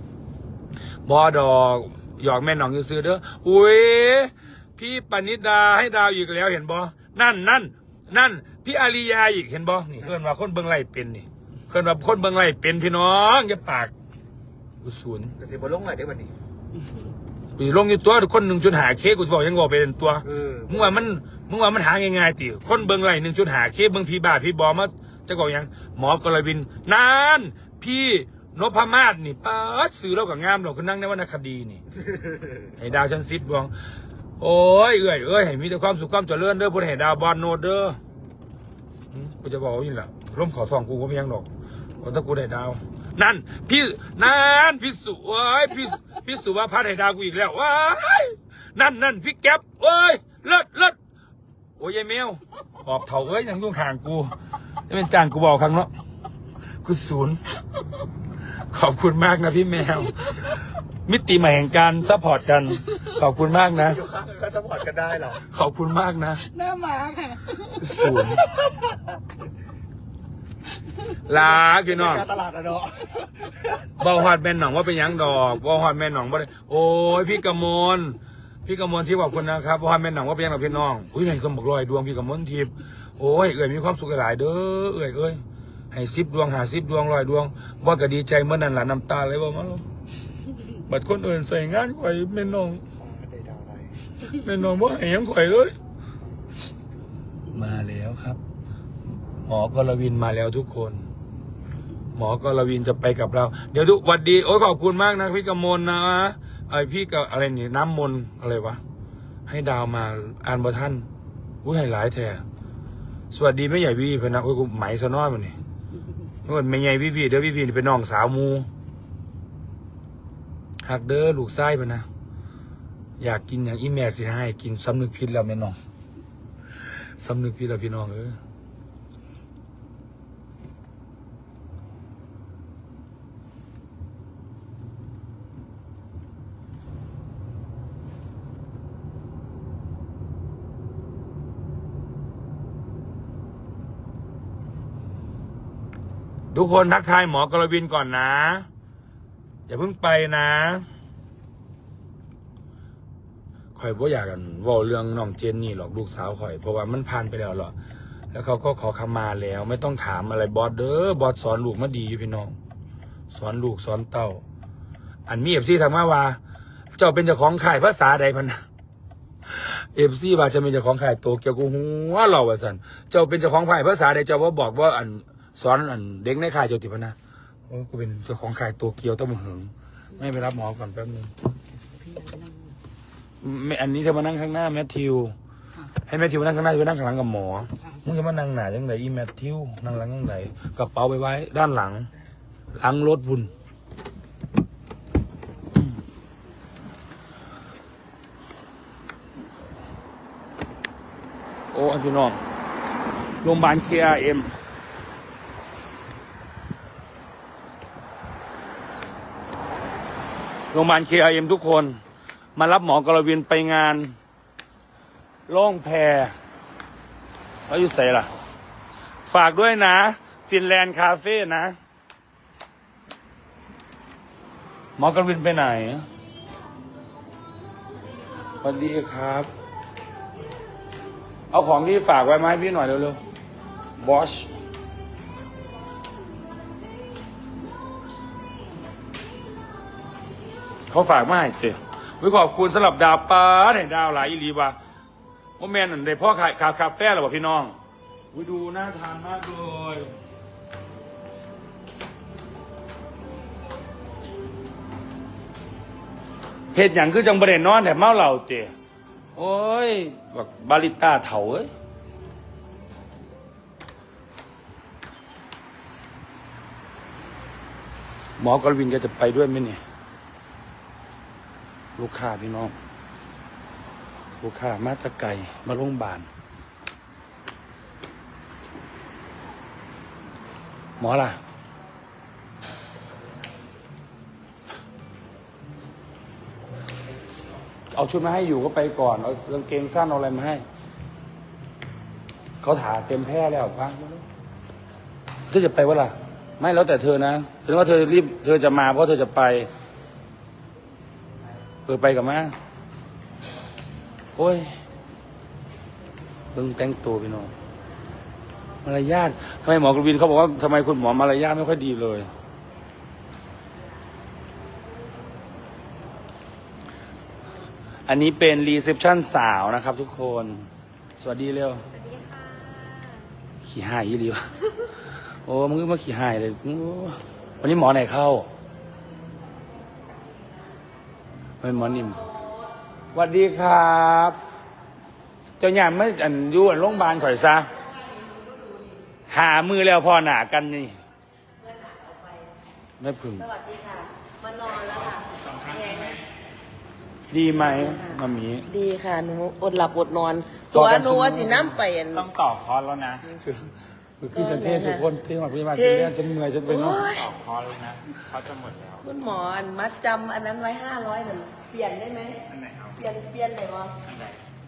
บอดอกหยอกแม่หนองซื้อๆเด้ออุ้ยพี่ปณิดาให้ดาวอีกแล้วเห็นบอนั่นนั่นนั่น พี่อาริยาอีกเห็นบอนี่เพื่อนว่าคนเบิงไล่เป็นนี่เพื่อนว่าคนเบิงไล่เป็นพี่น้องอย่าปากกูศูนย์กระสิบลงหน่อยได้วันนี้กูสิลงอยู่ตัวคนหนึ่งจุดหาเคกูจะบอกยังบอกเป็นตัวเออมึงว่ามันมึงว่ามันหาง่ายๆติคนเบิงไล่หนึ่งจุดหาเคเบิงพี่บาทพี่บอมาจะบอกยังหมอกรวินนั่นพี่ นพมาศนี่ป้าดซื้อแล้วก็งามหรอกคือนั่งในวรรณคดีนี่ ให้ดาวชั้นสิบดวง โอ้ยเอ้ยเอ้ยให้มีแต่ความสุขความเจริญเด้อพุ่นให้ดาวบอลโนดเด้อหึกูจะบอกว่านี่แหละร่มขอทองกูก็ไม่ยังดอกเพราะถ้ากูได้ดาว นั่น พี่นั่นพี่สุเอ้ยพี่พี่สุว่าพัดให้ดาวกูอีกแล้วว้ายนั่นนั่นพี่แก๊ปเอ้ยเลิศเลิศโอ้ยยายแมวออกเถาเอ้ยยังยุ่งห่างกูจะเป็นจางกูบอกครั้งเนาะกูศูนย์ ขอบคุณมากนะพี่แมว มิติใหม่แห่งการซัพพอร์ตกัน ขอบคุณมากนะ อยู่ข้างกันก็สปอร์ตกันได้เหรอ ขอบคุณมากนะหน้าหมาค่ะศูนย์ลาพี่น้อง การตลาดอะเนาะบอฮอดแม่นหนองว่าเป็นหยังดอกบอฮอดแม่นหนองว่าโอ้ยพี่กมลพี่กมลที่ขอบคุณนะครับบอฮอดแม่นหนองว่าเป็นหยังดอกพี่น้องอุ้ยไหนสมบักลอยดวงพี่กมลทิพย์โอ้ยเอ่ยมีความสุขหลายเด้อเอ่ยเอ้ย ให้สิบดวงหาสิบดวงลอยดวงว่าก็ดีใจเมื่อนั้นล่ะน้ำตาเลยบ่มาลงบัดคนอื่นใส่งานข่อยแม่นหนองได้ดาวอะไรแม่นอนว่าให้หยังข่อยเลย มาแล้วครับ หมอกรวินมาแล้วทุกคน หมอกรวินจะไปกับเรา เดี๋ยวดูหวัดดีโอ้ยขอบคุณมากนะพี่กมลนะไอพี่กับอะไรนี่น้ำมนต์อะไรวะให้ดาวมาอ่านบทท่านอุ้ยให้หลายแท้สวัสดีแม่ใหญ่วีพะนะโอ้ยกูไหมซะน้อยมันนี่ โอ้ยแม่ใหญ่วีวีเดี๋ยววีวีนี่เป็นน้องสาวมูหักเด้อลูกไส้พะนะ อยากกินอย่างอีแม่สิให้ กินสำนึกผิดแล้วแม่น้องสำนึกผิดแล้วพี่น้องเออ ทุกคนทักทายหมอกรวินก่อนนะ อย่าเพิ่งไปนะข่อยบ่อยากกันว่าเรื่องน้องเจนนี่หรอกลูกสาวข่อย เพราะว่ามันผ่านไปแล้วหรอแล้วเขาก็ขอขมาแล้ว ไม่ต้องถามอะไรบอสเด้อบอสสอนลูกมาดีอยู่พี่น้อง สอนลูกสอนเต้า อันมีเอฟซีทามาว่า เจ้าเป็นเจ้าของข่ายภาษาใดพันเอฟซีว่าจะเป็นเจ้าของข่ายโตเกียวกูหัวเราว่าสันเจ้าเป็นเจ้าของข่ายภาษาใดเจ้าว่าบอกว่าอัน สอนอันเด็กในขายเจ้าติพนะโอ้กูเป็นเจ้าของขายโตเกียวต้องมาหึงไม่ไปรับหมอก่อนแป๊บนึงไม่อันนี้เธอมานั่งข้างหน้าแมทธิว ให้แมทธิวนั่งข้างหน้าจะไปนั่งข้างหลังกับหมอมึงจะมานั่งหนาจังไหนอีแมทธิวนั่งหลังจังไหนกระเป๋าไปไว้ ด้านหลังหลังรถบุญโอ้พี่น้องโรงพยาบาล KRM โรงพยาบาล KRM ทุกคน มารับหมอกรวินไปงานล่องแพแล้วอยู่ใส่ล่ะ ฝากด้วยนะ ฟินแลนด์คาเฟ่นะ หมอกรวินไปไหนสวัสดีครับ เอาของที่ฝากไว้มาให้พี่หน่อยเร็วๆบอช เขาฝากมาให้เจ้วิขอบคุณสำหรับดาวป้าเห็นดาวหลายอีหลีว่ะโมแมนนั่นได้พ่อขายคาคาเฟ่หรอวะพี่น้องวิดูน่าทานมากเลยเห็ดอย่างคือจังบริเด็นนอนแต่เมาเหล่าเตะโอ้ยบักบาลิต้าเถาเอ้ยหมอกรวินแกจะไปด้วยไหมเนี่ย ลูกค้าพี่น้อง ลูกค้ามาตะไก่มาโรงพยาบาลหมอล่ะ เอาชุดมาให้อยู่ก็ไปก่อน เอากางเกงสั้นเอาอะไรมาให้ เขาถาเต็มแพร่แล้วพังเธอจะไปวะล่ะ ไม่แล้วแต่เธอนะถึงว่าเธอรีบ เธอจะมาเพราะเธอจะไป เออไปกับมาโอ้ยเบิ่งแต่งตัวพี่น้องมารยาททำไมหมอกรวินเขาบอกว่าทำไมคุณหมอมารยาทไม่ค่อยดีเลย อันนี้เป็นรีเซพชันสาวนะครับทุกคน สวัสดีเร็ว สวัสดีค่ะ ขี่หายยี่ดีวะโอ้มึงก็มาขี่หายเลยโอ้วันนี้หมอไหนเข้า เป็นหมอนิ่มสวัสดีครับ เจ้าหยามไม่อันอยุ่อันโรงพยาบาลข่อยซะหามือแล้วพอหนากันนี่ ไม่พึง สวัสดีค่ะ มานอนแล้วค่ะแหงดีไหมมามี ดีค่ะ หนูอดหลับอดนอน ตัวหนูว่าสิน้ำไปอัน ต้องต่อคอร์สแล้วนะคือพี่ฉันเทศสุคนที่มาพี่มาที่เรียนฉันเหนื่อยฉันไปเนอนโอ้ยต่อคอร์สแล้วนะเขาจะหมดแล้ว คุณหมออันมัดจำอันนั้นไว้ห้าร้อยหนึ่ง เปลี่ยนได้ไหมอันไหนเอาเปลี่ยนเปลี่ยนไหนวะอันไหน